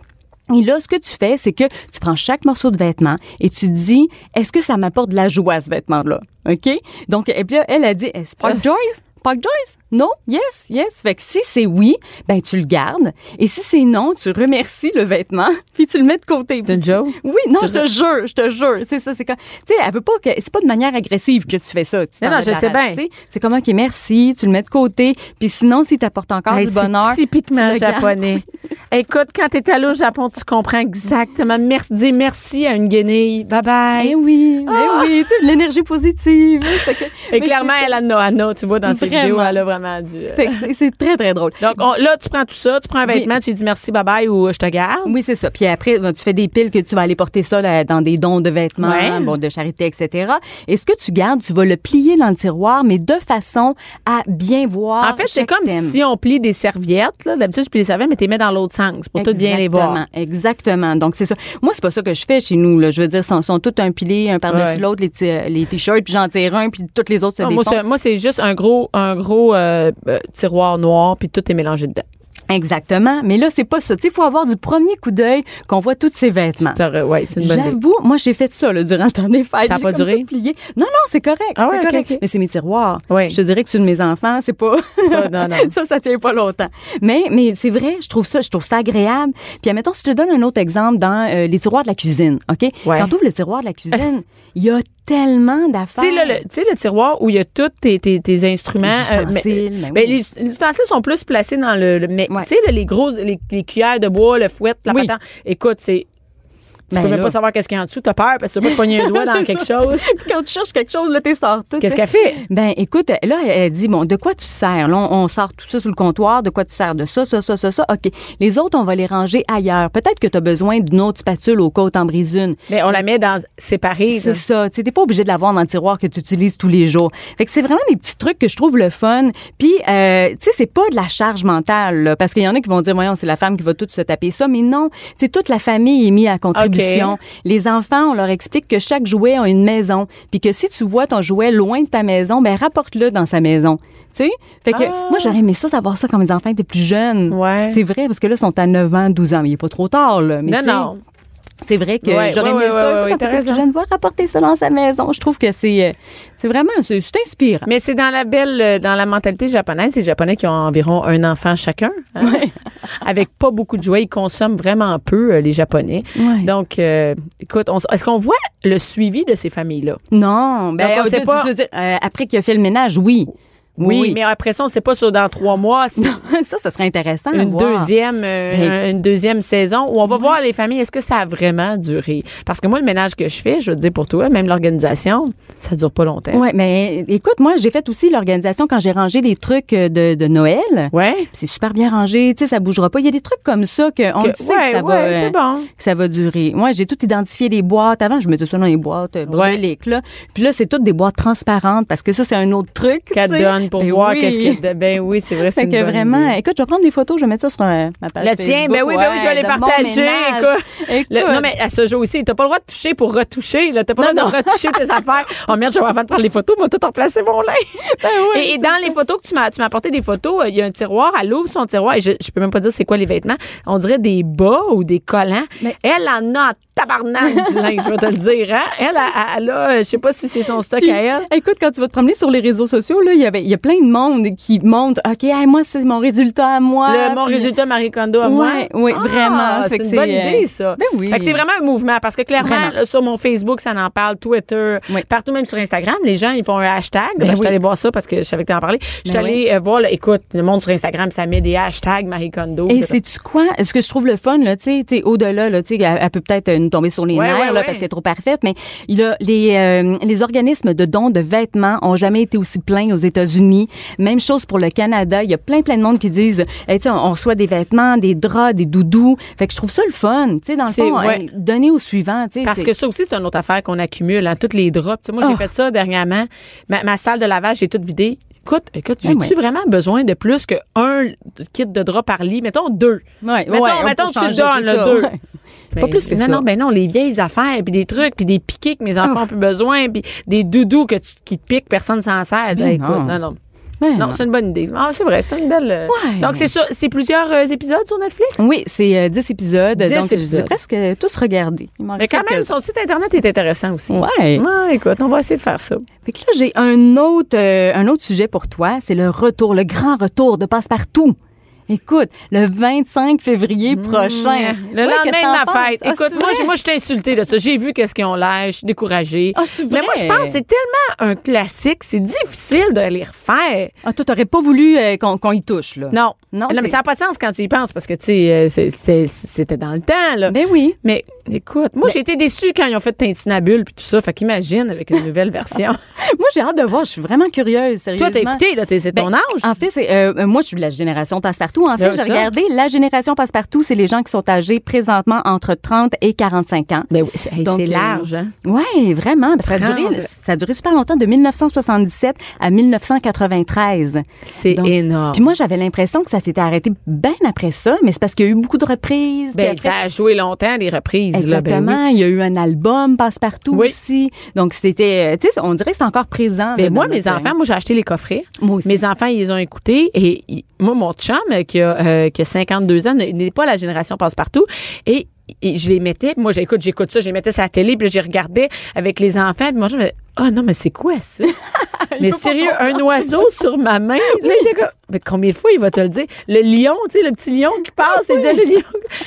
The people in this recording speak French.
Et là, ce que tu fais, c'est que tu prends chaque morceau de vêtement et tu te dis, est-ce que ça m'apporte de la joie, ce vêtement-là? OK? Donc, et puis là, elle a dit, est-ce pas Joyce? Pas Joyce? Non? Yes, yes. Fait que si c'est oui, ben, tu le gardes. Et si c'est non, tu remercies le vêtement, puis tu le mets de côté. C'est une Puis tu- joke? Oui, non, C'est je te jure, je te jure. C'est ça, c'est quand, tu sais, elle veut pas que, c'est pas de manière agressive que tu fais ça. Tu Non, t'en non, je le sais débarrasses, bien. tu sais. C'est comme, OK, merci, tu le mets de côté, puis sinon, si t'apporte encore Hey, du c'est bonheur. typiquement tu le gardes. japonais. Écoute, quand t'es allé au Japon, tu comprends exactement. Merci, dis merci à une guenille. Bye bye. Eh oui, eh oui, tu sais, de l'énergie positive. Fait que- Et mais clairement, elle a Noana, tu vois, dans ses Vraiment. vidéos, elle a vraiment dû. euh, c'est- fait que c'est- c'est très, très drôle. Donc on- là, tu prends tout ça, tu prends un Oui. vêtement, tu lui dis merci, bye bye ou euh, je te garde. Oui, c'est ça. Puis après, ben, tu fais des piles que tu vas aller porter ça là, dans des dons de vêtements, Ouais. bon, de charité, etc. Et ce que tu gardes, tu vas le plier dans le tiroir, mais de façon à bien voir. En fait, c'est chaque comme thème. si on plie des serviettes. là. D'habitude, je plie les serviettes, mais tu les mets dans l'autre sens pour tout bien les voir. Exactement, exactement. Donc, c'est ça. Moi, c'est pas ça que je fais chez nous. Là. Je veux dire, ils sont, sont tous un pilé, un par-dessus Ouais. l'autre, les t- les t-shirts, puis j'en tire un, puis toutes les autres se Non, Ah, moi, défont. c'est- moi, c'est juste un gros, un gros euh, euh, tiroir noir, puis tout est mélangé dedans. Exactement. Mais là, c'est pas ça. Il faut avoir du premier coup d'œil qu'on voit tous ces vêtements. Ça aurait- ouais, c'est une bonne idée. J'avoue, moi, j'ai fait ça là, durant le temps des fêtes. Ça a J'ai pas comme duré? tout plié. Non, non, c'est correct. Ah ouais, c'est ok, correct. ok. Mais c'est mes tiroirs. Ouais. Je te dirais que ceux de mes enfants, c'est pas... pas- non, non. ça, ça tient pas longtemps. Mais, mais c'est vrai, je trouve ça, je trouve ça agréable. Puis, admettons, si je te donne un autre exemple dans euh, les tiroirs de la cuisine, OK? Ouais. Quand tu le tiroir de la cuisine, il y a tellement d'affaires. Tu sais, là, le, tu sais, le tiroir où il y a tous tes, tes, tes instruments. Les mais- ustensiles, ben ben, oui. les, les ustensiles sont plus placés dans le. le- mais Ouais. tu sais, là, les grosses. Les, les cuillères de bois, le fouet, la Oui. patente. Écoute, c'est. Tu Ben peux même là. pas savoir qu'est-ce qu'il y a en dessous. T'as peur parce que tu peux pas te pogner un doigt dans C'est quelque ça. chose. Quand tu cherches quelque chose, là, tu sors tout. Qu'est-ce tu sais. qu'elle fait? Ben, écoute, là, elle dit, bon, de quoi tu te sers? Là, on, on sort tout ça sur le comptoir. De quoi tu te sers? De ça, ça, ça, ça, ça. OK. Les autres, on va les ranger ailleurs. Peut-être que tu as besoin d'une autre spatule au cas où t'en brises une. Mais Ben, on la met dans. séparée. C'est là. ça. Tu n'es pas obligé de l'avoir dans le tiroir que tu utilises tous les jours. Fait que c'est vraiment des petits trucs que je trouve le fun. Puis, euh, tu sais, c'est pas de la charge mentale, là, parce qu'il y en a qui vont dire, voyons, c'est la femme qui va tout se taper ça. Mais non, c'est toute la famille est mise à contribution. Les enfants, on leur explique que chaque jouet a une maison, puis que si tu vois ton jouet loin de ta maison, ben rapporte-le dans sa maison. Tu sais? Fait que Ah. moi, j'aurais aimé ça, savoir ça quand mes enfants étaient plus jeunes. Ouais. C'est vrai, parce que là, ils sont à 9 ans, 12 ans. Mais il est pas trop tard, là. Mais Non, tu sais, non. c'est vrai que Ouais, j'aurais ouais, aimé ouais, ça. ouais, Tu sais, ouais, quand t'as t'es plus raison. jeune, voir rapporter ça dans sa maison. Je trouve que c'est, euh, c'est vraiment, c'est, c'est inspirant. Mais c'est dans la belle, euh, dans la mentalité japonaise, les Japonais qui ont environ un enfant chacun, hein. avec pas beaucoup de jouets, ils consomment vraiment peu euh, les Japonais. Ouais. Donc, euh, écoute, on s- est-ce qu'on voit le suivi de ces familles-là Non, ben, Donc, on euh, sait tu- pas. tu veux dire, euh, après qu'il a fait le ménage, oui. mais après ça, on sait pas sur dans trois mois, c'est ça, ça serait intéressant. à une voir. deuxième, euh, Ben- une deuxième saison où on va voir les familles. Est-ce que ça a vraiment duré Parce que moi, le ménage que je fais, je veux te dire pour toi, même l'organisation, ça dure pas longtemps. Ouais, mais écoute, moi, j'ai fait aussi l'organisation quand j'ai rangé les trucs euh, de, de Noël. Ouais. C'est super bien rangé, tu sais, ça bougera pas. Il y a des trucs comme ça que on Que- le sait ouais, que ça va, ouais, euh, c'est bon. que ça va durer. Moi, j'ai tout identifié les boîtes. Avant, je mettais ça dans les boîtes euh, bordéliques, là. Puis là, c'est toutes des boîtes transparentes parce que ça, c'est un autre truc. Qu'elle tu sais. donne pour Ben voir oui. qu'est-ce qu'il y a de- Ben oui, c'est vrai, c'est Fait une que bonne vraiment, idée. écoute, je vais prendre des photos, je vais mettre ça sur euh, ma page. Le tien, ben Facebook. oui, ben oui, je vais Ouais, les de mon partager. ménage. écoute. Écoute. Le- non, mais à ce jour aussi, t'as pas le droit de toucher pour retoucher. Là, t'as pas le Non, droit de retoucher tes affaires. Oh merde, j'avais avant de prendre les photos, moi, tout remplacé mon linge. oui, et, et dans les photos que tu m'as, tu m'as apporté des photos, euh, il y a un tiroir, elle ouvre son tiroir, et je, je peux même pas dire c'est quoi les vêtements. On dirait des bas ou des collants. Mais- Elle en a en tabarnak du linge, je vais te le dire, hein. Elle, elle, elle a, euh, je sais pas si c'est son stock Puis, à elle. Écoute, quand tu vas te promener sur les réseaux sociaux, là, il y avait, il y a plein de monde qui monte. Ok, hey, moi c'est mon résultat à moi. Le, mon Ah, Puis- résultat Marie Kondo à moi. Ah, Ouais, ouais, vraiment. Ça fait C'est que une c'est, bonne euh, idée, ça. ben oui. Fait que c'est vraiment un mouvement parce que clairement, Vraiment. là, sur mon Facebook, ça en parle, Twitter, Oui. partout même sur Instagram, les gens, ils font un hashtag. Ben, Je suis oui. allée voir ça parce que je savais que t'en parlais. Je suis Ben allée euh, voir, là, écoute, le monde sur Instagram, ça met des hashtags Marie Kondo. Et c'est-tu quoi? Ce que je trouve le fun, là, tu sais, tu sais, au-delà, là, tu sais, elle, elle peut peut-être euh, nous tomber sur les Ouais, nerfs, ouais, là, ouais. parce qu'elle est trop parfaite, mais il a, les, euh, les organismes de dons de vêtements ont jamais été aussi pleins aux États-Unis. Même chose pour le Canada. Il y a plein, plein de monde qui disent, hey, tu sais, on, on reçoit des vêtements, des draps, des doudous. Fait que je trouve ça le fun, tu sais, dans le C'est- fond, ouais. euh, donner au suivant, tu sais. Parce c'est- que ça aussi, c'est une autre affaire qu'on accumule, hein, toutes les drops. Tu sais, moi, j'ai Oh. fait ça dernièrement. Ma, ma salle de lavage, j'ai toute vidée. Écoute, écoute, Ah j'ai-tu ouais. vraiment besoin de plus qu'un kit de draps par lit? Mettons deux. Ouais, mettons, ouais, on mettons peut tu changer, donnes c'est le ça, deux. ouais. Mais- Pas plus que non, ça. Oh. Non, ben non, les vieilles affaires, puis des trucs, puis des piquets que mes enfants ont plus besoin, puis des doudous que tu- qui te piquent, personne s'en sert. Ben Hey, écoute, non. non, non. Ouais, Non, non. c'est une bonne idée. Ah, c'est vrai, c'est une belle. euh, Ouais. Donc, c'est ça, c'est plusieurs euh, épisodes sur Netflix. Oui, c'est euh, 10 épisodes, 10 donc je les ai épisodes. presque tous regardés. Il m'en Mais reste quand même, quelques-uns. son site Internet est intéressant aussi. Ouais. Ben, Ouais, écoute, on va essayer de faire ça. Fait que là, j'ai un autre, euh, un autre sujet pour toi. C'est le retour, le grand retour de Passepartout. Écoute, le 25 février prochain. Mmh. Le Ouais, qu'est-ce lendemain que t'en de la fête. penses? Ah, Écoute, c'est moi, vrai? je, moi, je t'ai insulté de ça. J'ai vu qu'est-ce qu'ils ont l'air. Je suis découragée. Ah, c'est Mais moi, je vrai? pense que c'est tellement un classique. C'est difficile de les refaire. Ah, toi, t'aurais pas voulu euh, qu'on qu'on y touche, là. Non. Non, mais c'est- ça n'a pas de sens quand tu y penses parce que, tu sais, euh, c'est- c'est- c'était dans le temps, là. Ben oui. Ben Mais écoute, moi, j'ai été déçue quand ils ont fait Tintinabule puis tout ça. Fait qu'imagine avec une nouvelle version. Moi, j'ai hâte de voir. Je suis vraiment curieuse, Toi, sérieusement. t'as écouté, là, t'es- c'est ton Ben, âge. En fait, c'est, euh, moi, je suis de la génération passe-partout. En fait, Bien j'ai sûr. regardé la génération passe-partout, c'est les gens qui sont âgés présentement entre 30 et 45 ans. Ben oui, c'est hey, Donc, c'est euh, large, hein. Oui, vraiment. Ça a, duré, 30. ça a duré super longtemps, de 1977 à 1993. C'est Donc, énorme. Puis moi, j'avais l'impression que ça s'était arrêté bien après ça, mais c'est parce qu'il y a eu beaucoup de reprises. puis ben, après- ça a joué longtemps, les reprises, là. Ben oui. Exactement. Il y a eu un album passe-partout Oui. aussi. Donc, c'était, euh, tu sais, on dirait que c'est encore présent. Ben, là, moi, dans mes notre- enfants, moi, j'ai acheté les coffrets. Moi aussi. Mes enfants, ils les ont écoutés. Et ils- moi, mon chum, euh, qui a, euh, qui a 52 ans, n'est pas la génération passe-partout. Et et je les mettais. Moi, j'écoute, j'écoute ça, je les mettais sur la télé, puis là, j'y regardais avec les enfants. Puis moi, je me disais, ah oh, non, mais c'est quoi ça? mais sérieux, un oiseau sur ma main. Là, il était comme, mais combien de fois il va te le dire? Le lion, tu sais, le petit lion qui passe, il dit, le lion.